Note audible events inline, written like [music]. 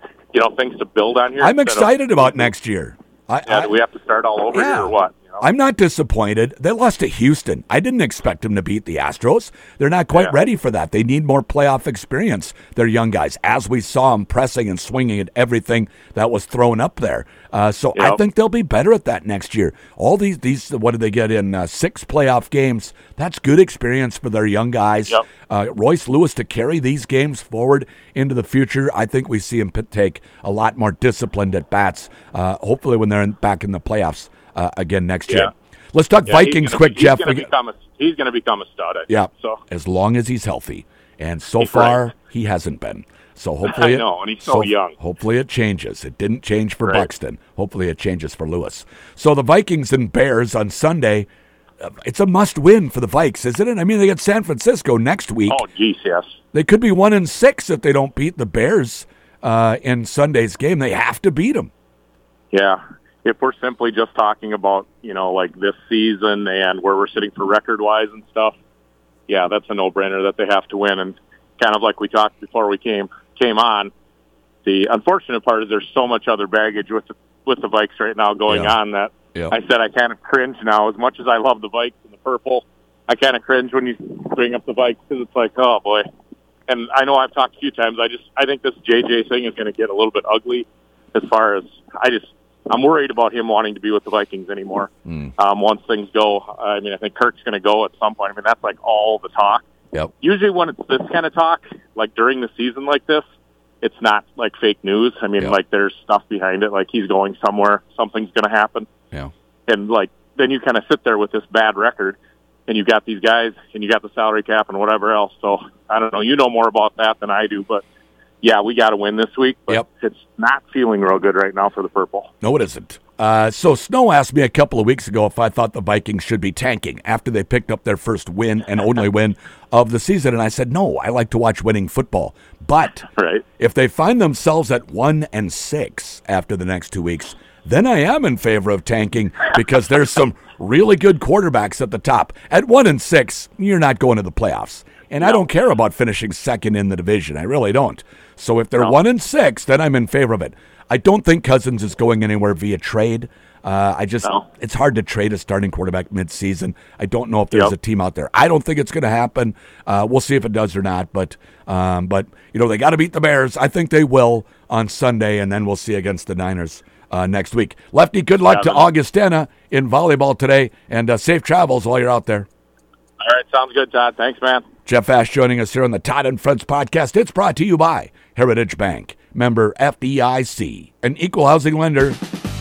you know things to build on here. I'm instead of- excited about next year. I, Yeah, I, do we have to start all over Yeah. here or what? You know? I'm not disappointed. They lost to Houston. I didn't expect them to beat the Astros. They're not quite Yeah. ready for that. They need more playoff experience. They're young guys, as we saw them pressing and swinging at everything that was thrown up there. Uh, so I Yep. think they'll be better at that next year. All these, these what did they get in uh, six playoff games? That's good experience for their young guys. Yep. Uh, Royce Lewis to carry these games forward into the future. I think we see him p- take a lot more disciplined at bats. Uh, hopefully, when they're in, back in the playoffs uh, again next Yeah. year. Let's talk Yeah, he's Vikings gonna quick, be- Jeff. He's going We- to become a he's going to become a stud. I think. yeah, So as long as he's healthy, and so He's far right. he hasn't been. So hopefully, [laughs] I it- know, and he's so young. Hopefully it changes. It didn't change for Right. Buxton. Hopefully it changes for Lewis. So the Vikings and Bears on Sunday. uh, It's a must-win for the Vikes, isn't it? I mean, they got San Francisco next week. oh geez, yes. They could be one and six if they don't beat the Bears uh, in Sunday's game. They have to beat them. Yeah. If we're simply just talking about you know like this season and where we're sitting for record wise and stuff, yeah, that's a no brainer that they have to win. And kind of like we talked before we came came on, the unfortunate part is there's so much other baggage with the, with the Vikes right now going Yeah. on that Yeah. I said I kind of cringe now. As much as I love the Vikes and the purple, I kind of cringe when you bring up the Vikes because it's like, oh boy. And I know I've talked a few times. I just I think this JJ thing is going to get a little bit ugly. As far as I just I'm worried about him wanting to be with the Vikings anymore. Um, once things go, I mean I think Kirk's going to go at some point. I mean that's like all the talk. Yep. Usually when it's this kind of talk, like during the season like this, it's not like fake news. I mean Yep. like there's stuff behind it. Like he's going somewhere, something's going to happen Yeah. and like then you kind of sit there with this bad record and you got these guys and you got the salary cap and whatever else so i don't know you know more about that than i do but yeah we got to win this week but Yep. it's not feeling real good right now for the purple No, it isn't. Uh, so Snow asked me a couple of weeks ago if I thought the Vikings should be tanking after they picked up their first win and only [laughs] win of the season, and I said no. I like to watch winning football, but right if they find themselves at one and six after the next two weeks, then I am in favor of tanking because there's some really good quarterbacks at the top. At one and six, you're not going to the playoffs. And I don't care about finishing second in the division. I really don't. So if they're one and six, then I'm in favor of it. I don't think Cousins is going anywhere via trade. Uh, I just, No. it's hard to trade a starting quarterback midseason. I don't know if there's Yep. a team out there. I don't think it's going to happen. Uh, we'll see if it does or not. But um, but you know they got to beat the Bears. I think they will on Sunday, and then we'll see against the Niners uh, next week. Lefty, good luck to Yeah, man. Augustana in volleyball today, and uh, safe travels while you're out there. all right sounds good todd thanks man Jeff Ash joining us here on the Todd and Friends podcast. It's brought to you by Heritage Bank, member FDIC, an equal housing lender.